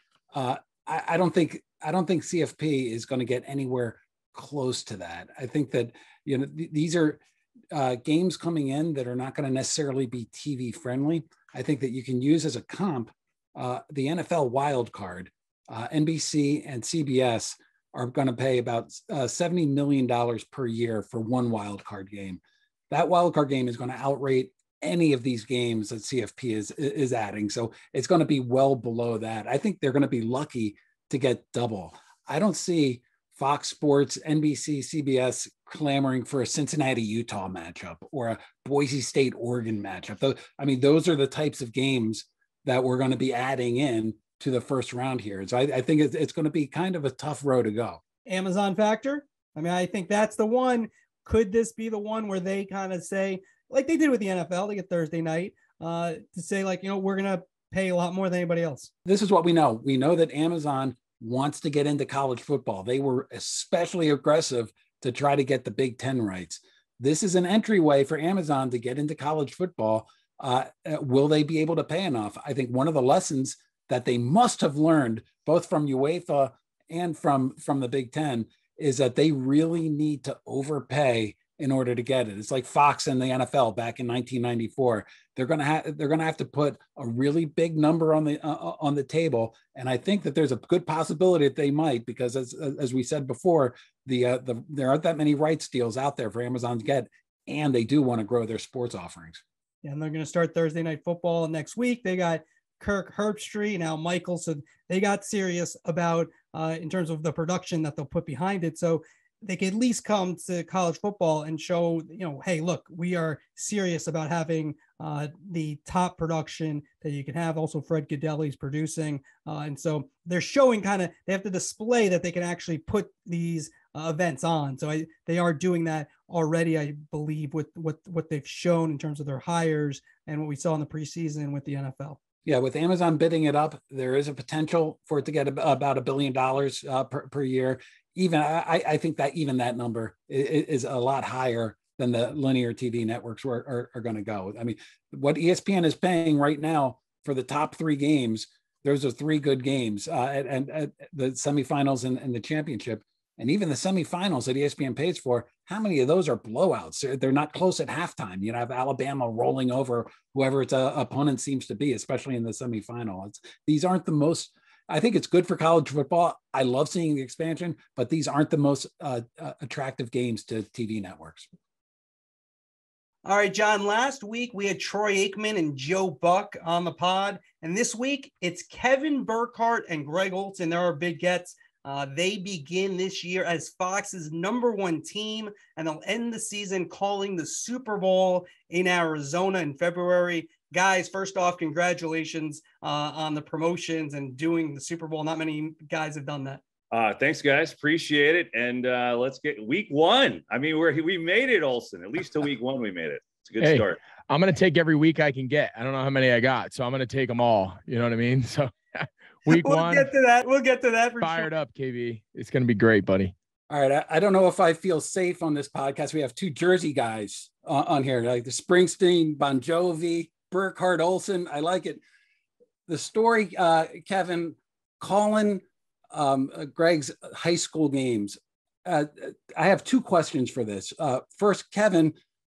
Uh, I, I don't think I don't think CFP is going to get anywhere close to that. I think that you know th- these are uh, games coming in that are not going to necessarily be TV friendly. I think that you can use as a comp uh, the NFL wild card. Uh, NBC and CBS are going to pay about uh, $70 million per year for one wild card game. That wild card game is going to outrate any of these games that CFP is is adding. So it's going to be well below that. I think they're going to be lucky to get double. I don't see Fox Sports, NBC, CBS clamoring for a Cincinnati Utah matchup or a Boise State Oregon matchup. I mean, those are the types of games that we're going to be adding in to the first round here. So I, I think it's, it's going to be kind of a tough road to go. Amazon factor. I mean, I think that's the one. Could this be the one where they kind of say, like they did with the NFL, they get Thursday night, uh, to say like, you know, we're going to pay a lot more than anybody else. This is what we know. We know that Amazon wants to get into college football. They were especially aggressive to try to get the Big Ten rights. This is an entryway for Amazon to get into college football. Uh, uh, will they be able to pay enough? I think one of the lessons that they must have learned, both from UEFA and from from the Big Ten, is that they really need to overpay in order to get it. It's like Fox and the NFL back in 1994. They're going to have they're going to have to put a really big number on the uh, uh, on the table, and I think that there's a good possibility that they might because as as we said before, the uh, the there aren't that many rights deals out there for Amazon to get, and they do want to grow their sports offerings. And they're going to start Thursday night football next week. They got Kirk Herbstreit and Al Michaels, so they got serious about uh, in terms of the production that they'll put behind it. So they could at least come to college football and show, you know, hey, look, we are serious about having uh, the top production that you can have. Also, Fred Gaudelli's producing, uh, and so they're showing kind of they have to display that they can actually put these uh, events on. So I, they are doing that already, I believe, with what what they've shown in terms of their hires and what we saw in the preseason with the NFL. Yeah, with Amazon bidding it up, there is a potential for it to get about a billion dollars uh, per, per year even I, I think that even that number is, a lot higher than the linear TV networks are, are, are going to go. I mean, what ESPN is paying right now for the top three games, those are three good games, uh, and, and the semifinals and, and the championship, and even the semifinals that ESPN pays for. How many of those are blowouts? They're not close at halftime. You know, have Alabama rolling over whoever its uh, opponent seems to be, especially in the semifinal. It's, these aren't the most I think it's good for college football. I love seeing the expansion, but these aren't the most uh, uh, attractive games to TV networks. All right, John. Last week we had Troy Aikman and Joe Buck on the pod, and this week it's Kevin Burkhardt and Greg Olsen. There are big gets. Uh, they begin this year as Fox's number one team, and they'll end the season calling the Super Bowl in Arizona in February guys, first off, congratulations uh, on the promotions and doing the Super Bowl. Not many guys have done that. Uh, thanks, guys. Appreciate it. And uh, let's get week one. I mean, we're we made it, Olsen. At least to week one, we made it. It's a good hey, start. I'm gonna take every week I can get. I don't know how many I got, so I'm gonna take them all. You know what I mean? So week we'll one. We'll get to that. We'll get to that. fired sure. up, KB. It's gonna be great, buddy. All right. I, I, don't know if I feel safe on this podcast. We have two Jersey guys uh, on here, like the Springsteen, Bon Jovi, Burkhardt Olsen. I like it. The story, uh, Kevin, Colin, um, uh, Greg's high school games. Uh, I have two questions for this. Uh, first, Kevin,